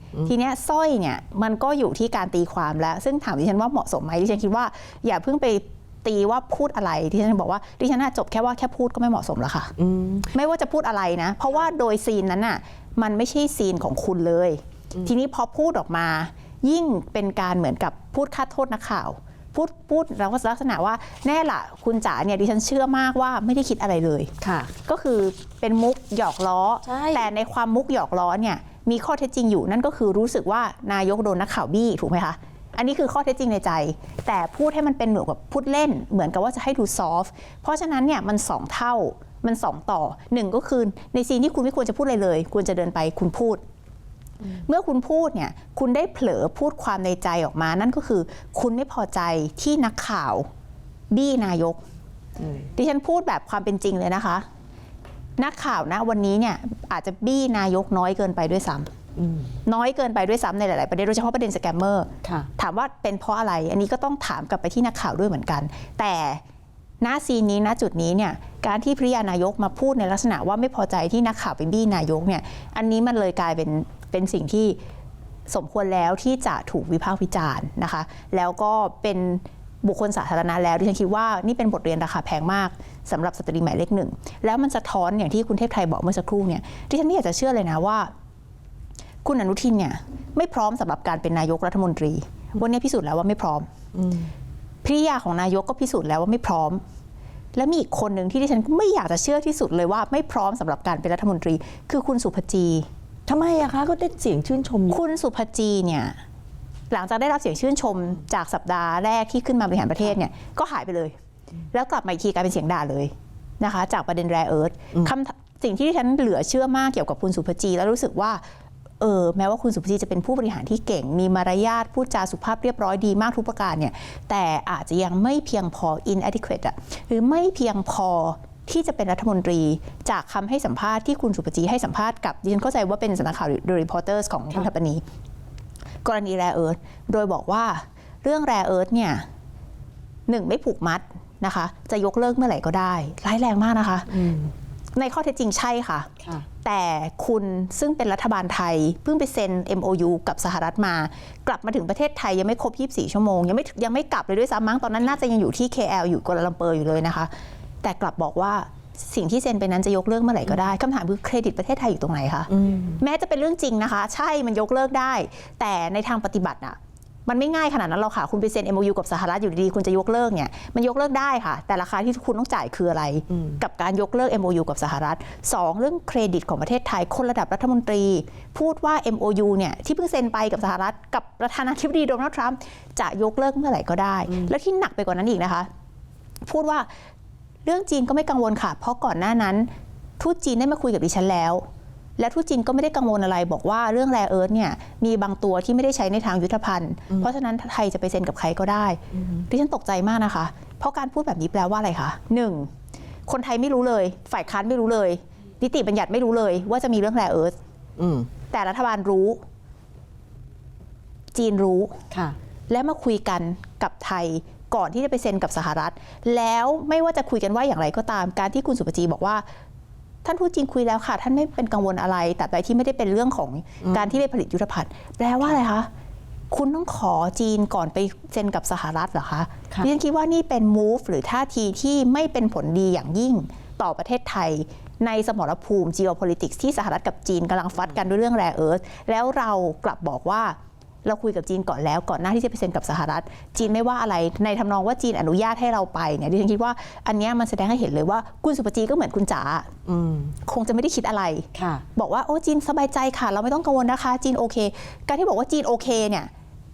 ทีเนี้ยสร้อยเนี่ยมันก็อยู่ที่การตีความแล้ว ซึ่งถามดิฉันว่าเหมาะสมไหมดิฉันคิดว่าอย่าเพิ่งไปตีว่าพูดอะไรดิฉันบอกว่าดิฉันน่าจบแค่ว่าแค่พูดก็ไม่เหมาะสมแล้วค่ะอืมไม่ว่าจะพูดอะไรนะ เพราะว่าโดยซีนนั้นน่ะมันไม่ใช่ซีนของคุณเลย ทีนี้พอพูดออกมา ยิ่งเป็นการเหมือนกับพูดค่าโทษนักข่าว พูดพูดแล้วก็ลักษณะว่าแน่ละคุณจ๋าเนี่ยดิฉันเชื่อมากว่าไม่ได้คิดอะไรเลยค่ะ ก็คือเป็นมุกหยอกล้อใช่แต่ในความมุกหยอกล้อเนี่ย มีข้อเท็จจริงอยู่นั่นก็คือรู้สึกว่านายกโดนนักข่าวบี้ถูกไหมคะอันนี้คือข้อเท็จจริงในใจ แต่พูดให้มันเป็นเหมือนกับพูดเล่น เหมือนกับว่าจะให้ดูซอฟต์เพราะฉะนั้นเนี่ยมันสองเท่ามันสองต่อหนึ่งก็คือในซีนที่คุณไม่ควรจะพูดอะไรเลย ควรจะเดินไปคุณพูด เมื่อคุณพูดเนี่ยคุณได้เผลอพูดความในใจออกมา นั่นก็คือ คุณไม่พอใจที่นักข่าวบี้นายกดิฉันพูดแบบความเป็นจริงเลยนะคะ นักข่าวนะวันนี้เนี่ยอาจจะบี้นายกน้อยเกินไปด้วยซ้ำน้อยเกินไปด้วยซ้ำในหลาย ๆ ประเด็นโดยเฉพาะประเด็นสแกมเมอร์ค่ะถามว่าเป็นเพราะอะไร อันนี้ก็ต้องถามกลับไปที่นักข่าวด้วยเหมือนกัน แต่ณซีนนี้ณจุดนี้เนี่ยการที่พริยานายกมาพูดในลักษณะว่าไม่พอใจที่นักข่าวไปบี้นายกเนี่ยอันนี้มันเลยกลายเป็นเป็นสิ่งที่สมควรแล้วที่จะถูกวิพากษ์วิจารณ์นะคะ แล้วก็เป็น บุคคลสาธารณะแล้วดิฉันคิดว่านี่เป็นบทเรียนราคาแพงมากสำหรับสตรีหมายเลขหนึ่ง แล้วมันสะท้อนอย่างที่คุณเทพไทยบอกเมื่อสักครู่เนี่ยดิฉันไม่อยากจะเชื่อเลยนะว่า คุณอนุทินเนี่ยไม่พร้อมสำหรับการเป็นนายกรัฐมนตรี วันนี้พิสูจน์แล้วว่าไม่พร้อมพิริยาของนายกก็พิสูจน์แล้วว่าไม่พร้อม และมีอีกคนหนึ่งที่ดิฉันก็ไม่อยากจะเชื่อที่สุดเลยว่า ไม่พร้อมสำหรับการเป็นรัฐมนตรี คือคุณสุภจีทำไมอะคะก็ได้เสียงชื่นชม คุณสุภจีเนี่ย หลังจากได้รับเสียงชื่นชมจากสัปดาห์แรกที่ขึ้นมาบริหารประเทศเนี่ยก็หายไปเลย แล้วกลับมาอีกทีกลายเป็นเสียงด่าเลยนะคะ จากประเด็นแรเอิร์ธคสิ่งที่ดิฉันเหลือเชื่อมากเกี่ยวกับคุณสุภจี แล้วรู้สึกว่าเออแม้ว่าคุณสุภจีจะเป็นผู้บริหารที่เก่ง มีมารยาทพูดจาสุภาพเรียบร้อยดีมากทุกประการเนี่ยแต่อาจจะยังไม่เพียงพอ inadequate อะหรือไม่เพียงพอที่จะเป็นรัฐมนตรีจากคำให้สัมภาษณ์ที่คุณสุภจีให้สัมภาษณ์กับดิฉันเข้าใจว่าเป็นสำนักข่าว The Reporters ของคุณทัปปนี กรณีแรเอิร์ธโดยบอกว่าเรื่องแรเอิร์ธเนี่ยหนึ่งไม่ผูกมัดนะคะ จะยกเลิกเมื่อไหร่ก็ได้ ร้ายแรงมากนะคะ ในข้อเท็จจริงใช่ค่ะค่ะ แต่คุณซึ่งเป็นรัฐบาลไทย เพิ่งไปเซ็น MOU กับสหรัฐมา กลับมาถึงประเทศไทยยังไม่ครบ 24 ชั่วโมง ยังไม่ยังไม่กลับเลยด้วยซ้ำมั้งตอนนั้นน่าจะยังอยู่ที่ KL อยู่กัวลาลัมเปอร์อยู่เลยนะคะ แต่กลับบอกว่า สิ่งที่เซ็นไปนั้นจะยกเลิกเมื่อไหร่ก็ได้คำถามคือเครดิตประเทศไทยอยู่ตรงไหนคะแม้จะเป็นเรื่องจริงนะคะ ใช่มันยกเลิกได้ แต่ในทางปฏิบัติน่ะมันไม่ง่ายขนาดนั้นหรอกค่ะ คุณไปเซ็น MOU กับสหรัฐอยู่ดีๆ คุณจะยกเลิกเนี่ย มันยกเลิกได้ค่ะ แต่ราคาที่คุณต้องจ่ายคืออะไร กับการยกเลิก MOU กับสหรัฐ 2 เรื่องเครดิตของประเทศไทย คนระดับรัฐมนตรี พูดว่า MOU เนี่ยที่เพิ่งเซ็นไปกับสหรัฐ กับประธานาธิบดีโดนัลด์ทรัมป์จะยกเลิกเมื่อไหร่ก็ได้ แล้วที่หนักไปกว่านั้นอีกนะคะ พูดว่า เรื่องจีนก็ไม่กังวลค่ะ เพราะก่อนหน้านั้น ทูตจีนได้มาคุยกับดิฉันแล้ว และทูตจีนก็ไม่ได้กังวลอะไร บอกว่าเรื่องแรเอิร์ธเนี่ยมีบางตัวที่ไม่ได้ใช้ในทางยุทธภัณฑ์ เพราะฉะนั้นไทยจะไปเซ็นกับใครก็ได้ดิฉันตกใจมากนะคะ เพราะการพูดแบบนี้แปลว่าอะไรคะหนึ่งคนไทยไม่รู้เลย ฝ่ายค้านไม่รู้เลย นิติบัญญัติไม่รู้เลย ว่าจะมีเรื่องแรเอิร์ธอืมแต่รัฐบาลรู้ จีนรู้ค่ะและมาคุยกันกับไทย ก่อนที่จะไปเซ็นกับสหรัฐ แล้วไม่ว่าจะคุยกันว่าอย่างไรก็ตามการที่คุณสุปจีบอกว่าท่านทูตจีนคุยแล้วค่ะ ท่านไม่เป็นกังวลอะไรแต่ใดที่ไม่ได้เป็นเรื่องของการที่ไปผลิตยุทธภัณฑ์แปลว่าอะไรคะคุณต้องขอจีนก่อนไปเซ็นกับสหรัฐเหรอคะค่ะดิฉันคิดว่านี่เป็น move หรือท่าทีที่ไม่เป็นผลดีอย่างยิ่งต่อประเทศไทยในสมรภูมิ geopolitics ที่สหรัฐกับจีนกำลังฟัดกันด้วยเรื่องแรเอิร์ธแล้วเรากลับบอกว่า เราคุยกับจีนก่อนแล้วก่อนหน้าที่จะไปเซ็นกับสหรัฐ จีนไม่ว่าอะไรในทำนองว่าจีนอนุญาตให้เราไปเนี่ยดิฉันคิดว่าอันเนี้ยมันแสดงให้เห็นเลยว่าคุณสุปจีก็เหมือนคุณจ๋าอืมคงจะไม่ได้คิดอะไรค่ะบอกว่าโอ้จีนสบายใจค่ะ เราไม่ต้องกังวลนะคะ จีนโอเค การที่บอกว่าจีนโอเคเนี่ย